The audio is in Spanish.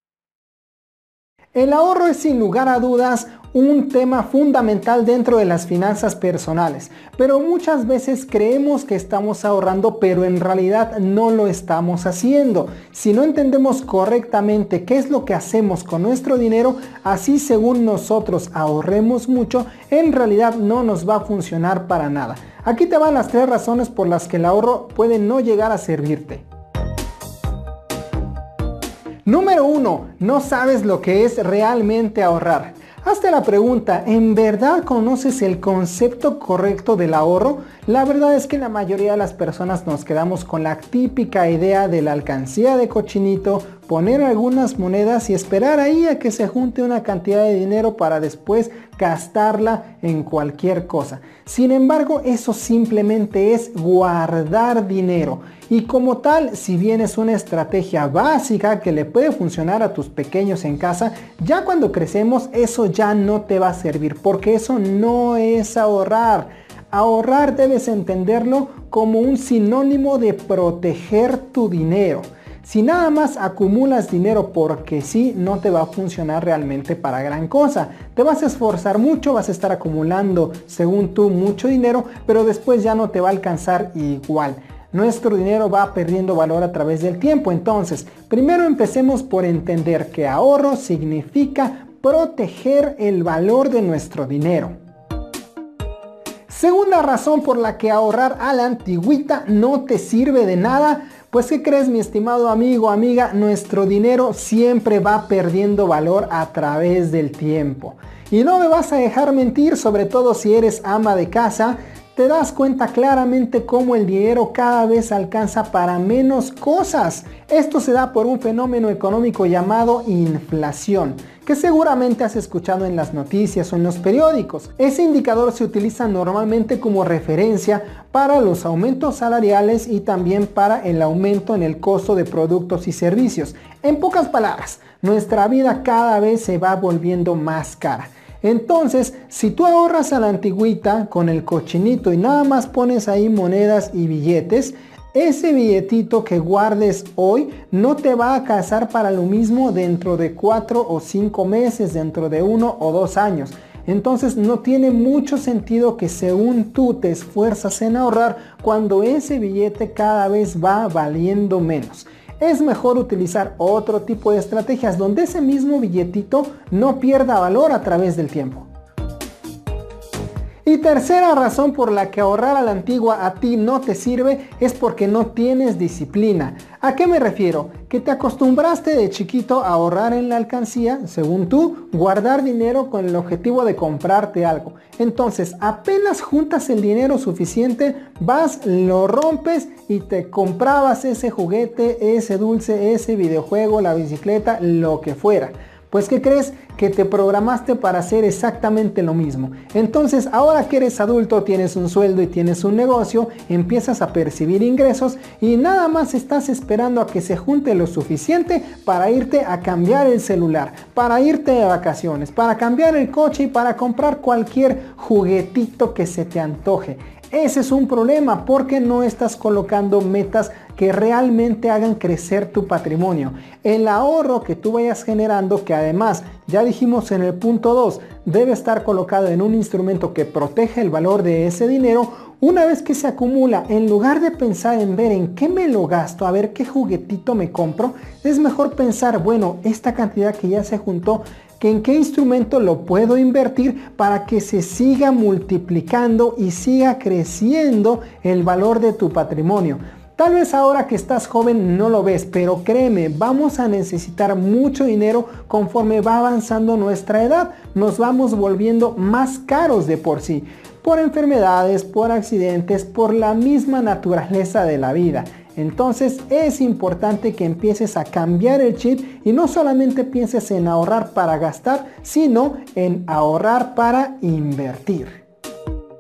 El ahorro es sin lugar a dudas un tema fundamental dentro de las finanzas personales, pero muchas veces creemos que estamos ahorrando, pero en realidad no lo estamos haciendo. Si no entendemos correctamente qué es lo que hacemos con nuestro dinero, así según nosotros ahorremos mucho, en realidad no nos va a funcionar para nada. Aquí te van las tres razones por las que el ahorro puede no llegar a servirte. Número 1. No sabes lo que es realmente ahorrar. Hazte la pregunta, ¿en verdad conoces el concepto correcto del ahorro? La verdad es que la mayoría de las personas nos quedamos con la típica idea de la alcancía de cochinito, poner algunas monedas y esperar ahí a que se junte una cantidad de dinero para después gastarla en cualquier cosa. Sin embargo, eso simplemente es guardar dinero. Y como tal, si bien es una estrategia básica que le puede funcionar a tus pequeños en casa, ya cuando crecemos eso ya no te va a servir porque eso no es ahorrar. Ahorrar debes entenderlo como un sinónimo de proteger tu dinero. Si nada más acumulas dinero porque sí, no te va a funcionar realmente para gran cosa. Te vas a esforzar mucho, vas a estar acumulando, según tú, mucho dinero, pero después ya no te va a alcanzar igual. Nuestro dinero va perdiendo valor a través del tiempo. Entonces, primero empecemos por entender que ahorro significa proteger el valor de nuestro dinero. Segunda razón por la que ahorrar a la antigüita no te sirve de nada, pues ¿qué crees mi estimado amigo, amiga? Nuestro dinero siempre va perdiendo valor a través del tiempo. Y no me vas a dejar mentir, sobre todo si eres ama de casa, te das cuenta claramente cómo el dinero cada vez alcanza para menos cosas. Esto se da por un fenómeno económico llamado inflación que seguramente has escuchado en las noticias o en los periódicos. Ese indicador se utiliza normalmente como referencia para los aumentos salariales y también para el aumento en el costo de productos y servicios. En pocas palabras, nuestra vida cada vez se va volviendo más cara. Entonces, si tú ahorras a la antigüita con el cochinito y nada más pones ahí monedas y billetes, ese billetito que guardes hoy no te va a casar para lo mismo dentro de cuatro o cinco meses, dentro de uno o dos años. Entonces no tiene mucho sentido que según tú te esfuerzas en ahorrar cuando ese billete cada vez va valiendo menos. Es mejor utilizar otro tipo de estrategias donde ese mismo billetito no pierda valor a través del tiempo. Y tercera razón por la que ahorrar a la antigua a ti no te sirve es porque no tienes disciplina. ¿A qué me refiero? Que te acostumbraste de chiquito a ahorrar en la alcancía, según tú, guardar dinero con el objetivo de comprarte algo. Entonces, apenas juntas el dinero suficiente, vas, lo rompes y te comprabas ese juguete, ese dulce, ese videojuego, la bicicleta, lo que fuera. Pues ¿qué crees? Que te programaste para hacer exactamente lo mismo. Entonces ahora que eres adulto, tienes un sueldo y tienes un negocio, empiezas a percibir ingresos y nada más estás esperando a que se junte lo suficiente para irte a cambiar el celular, para irte de vacaciones, para cambiar el coche y para comprar cualquier juguetito que se te antoje. Ese es un problema porque no estás colocando metas que realmente hagan crecer tu patrimonio. El ahorro que tú vayas generando, que además ya dijimos en el punto 2, debe estar colocado en un instrumento que protege el valor de ese dinero, una vez que se acumula, en lugar de pensar en ver en qué me lo gasto, a ver qué juguetito me compro, es mejor pensar, bueno, esta cantidad que ya se juntó, que en qué instrumento lo puedo invertir para que se siga multiplicando y siga creciendo el valor de tu patrimonio. Tal vez ahora que estás joven no lo ves, pero créeme, vamos a necesitar mucho dinero conforme va avanzando nuestra edad. Nos vamos volviendo más caros de por sí, por enfermedades, por accidentes, por la misma naturaleza de la vida. Entonces es importante que empieces a cambiar el chip y no solamente pienses en ahorrar para gastar, sino en ahorrar para invertir.